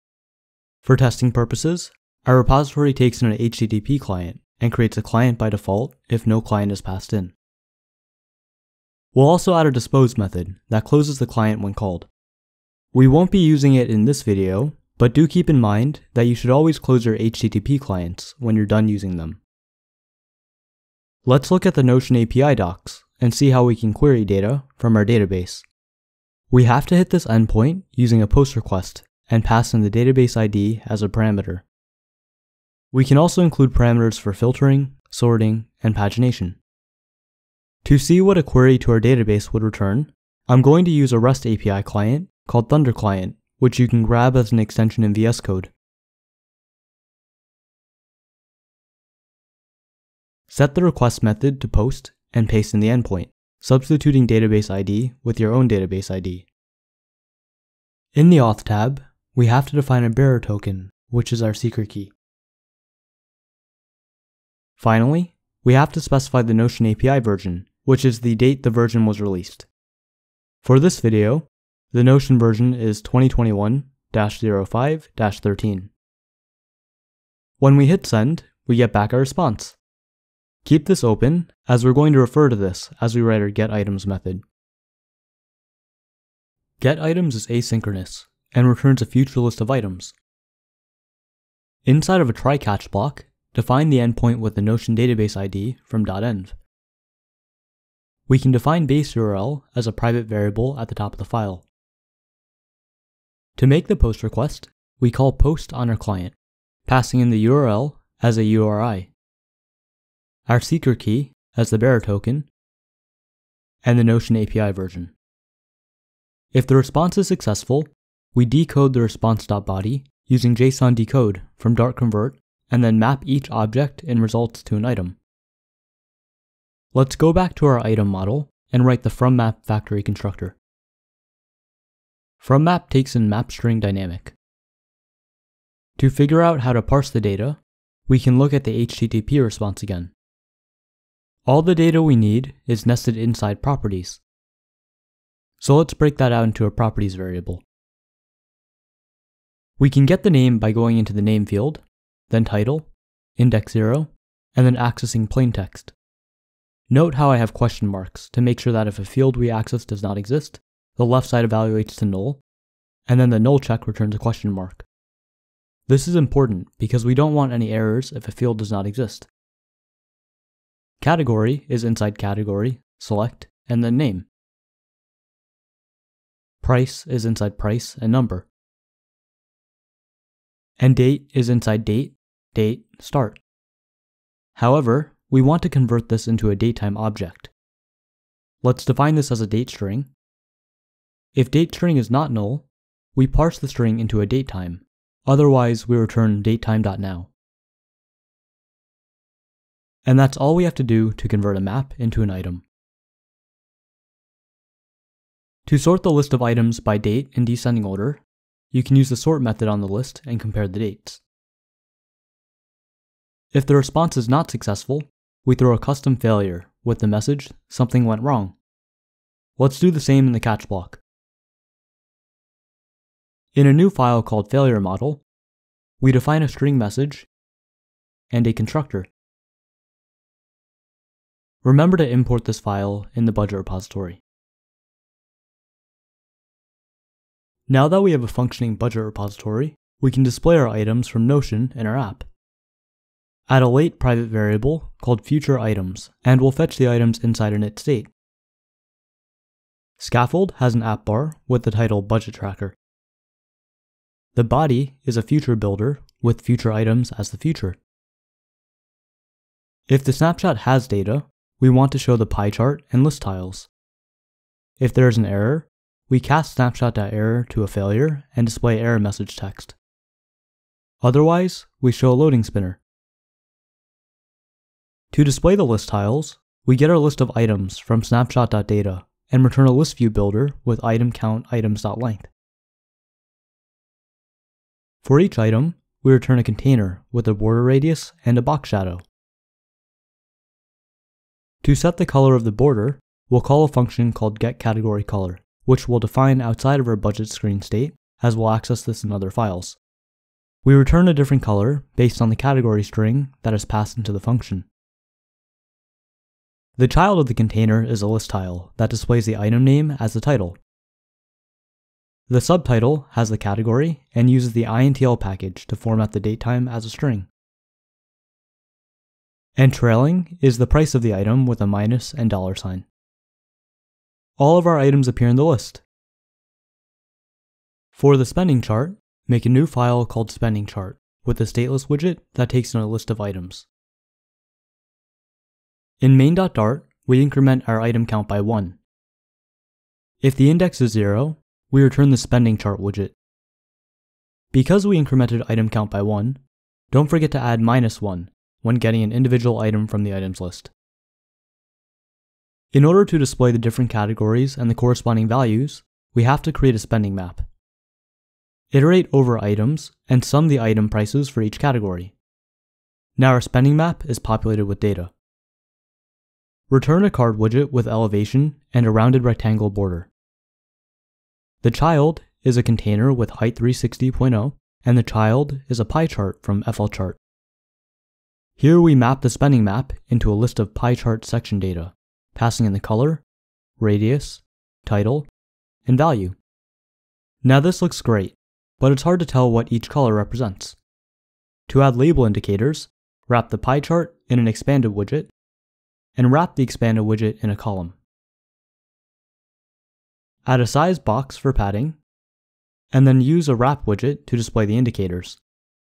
For testing purposes, our repository takes in an HTTP client and creates a client by default if no client is passed in. We'll also add a dispose method that closes the client when called. We won't be using it in this video, but do keep in mind that you should always close your HTTP clients when you're done using them. Let's look at the Notion API docs and see how we can query data from our database. We have to hit this endpoint using a post request and pass in the database ID as a parameter. We can also include parameters for filtering, sorting, and pagination. To see what a query to our database would return, I'm going to use a REST API client called Thunder Client, which you can grab as an extension in VS Code. Set the request method to post and paste in the endpoint, substituting database ID with your own database ID. In the auth tab, we have to define a bearer token, which is our secret key. Finally, we have to specify the Notion API version, which is the date the version was released. For this video, the Notion version is 2021-05-13. When we hit send, we get back our response. Keep this open, as we're going to refer to this as we write our getItems method. GetItems is asynchronous, and returns a future list of items. Inside of a try-catch block, define the endpoint with the Notion database ID from .env. We can define base URL as a private variable at the top of the file. To make the post request, we call post on our client, passing in the URL as a URI, our secret key as the bearer token, and the Notion API version. If the response is successful, we decode the response.body using JSON decode from Dart convert and then map each object in results to an item. Let's go back to our item model and write the from map factory constructor. From map takes in map string dynamic. To figure out how to parse the data, we can look at the HTTP response again. All the data we need is nested inside properties. So let's break that out into a properties variable. We can get the name by going into the name field, then title, index 0, and then accessing plain text. Note how I have question marks to make sure that if a field we access does not exist, the left side evaluates to null, and then the null check returns a question mark. This is important because we don't want any errors if a field does not exist. Category is inside category, select, and then name. Price is inside price and number and date is inside date, date, start. However, we want to convert this into a datetime object. Let's define this as a date string. If date string is not null, we parse the string into a datetime. Otherwise, we return datetime.now. And that's all we have to do to convert a map into an item. To sort the list of items by date in descending order, you can use the sort method on the list and compare the dates. If the response is not successful, we throw a custom failure with the message, something went wrong. Let's do the same in the catch block. In a new file called failure model, we define a string message and a constructor. Remember to import this file in the budget repository. Now that we have a functioning budget repository, we can display our items from Notion in our app. Add a late private variable called future items, and we'll fetch the items inside an init state. Scaffold has an app bar with the title Budget Tracker. The body is a future builder with future items as the future. If the snapshot has data, we want to show the pie chart and list tiles. If there is an error, we cast snapshot.error to a failure and display error message text. Otherwise, we show a loading spinner. To display the list tiles, we get our list of items from snapshot.data and return a list view builder with item count items.length. For each item, we return a container with a border radius and a box shadow. To set the color of the border, we'll call a function called getCategoryColor, which we'll define outside of our budget screen state, as we'll access this in other files. We return a different color based on the category string that is passed into the function. The child of the container is a list tile that displays the item name as the title. The subtitle has the category and uses the intl package to format the datetime as a string. And trailing is the price of the item with a minus and dollar sign. All of our items appear in the list. For the spending chart, make a new file called spending chart with a stateless widget that takes in a list of items. In main.dart, we increment our item count by 1. If the index is 0, we return the spending chart widget. Because we incremented item count by 1, don't forget to add minus 1 when getting an individual item from the items list. In order to display the different categories and the corresponding values, we have to create a spending map. Iterate over items and sum the item prices for each category. Now our spending map is populated with data. Return a card widget with elevation and a rounded rectangle border. The child is a container with height 360.0, and the child is a pie chart from FLChart. Here we map the spending map into a list of pie chart section data, passing in the color, radius, title, and value. Now this looks great, but it's hard to tell what each color represents. To add label indicators, wrap the pie chart in an expanded widget and wrap the expanded widget in a column. Add a SizedBox for padding, and then use a wrap widget to display the indicators.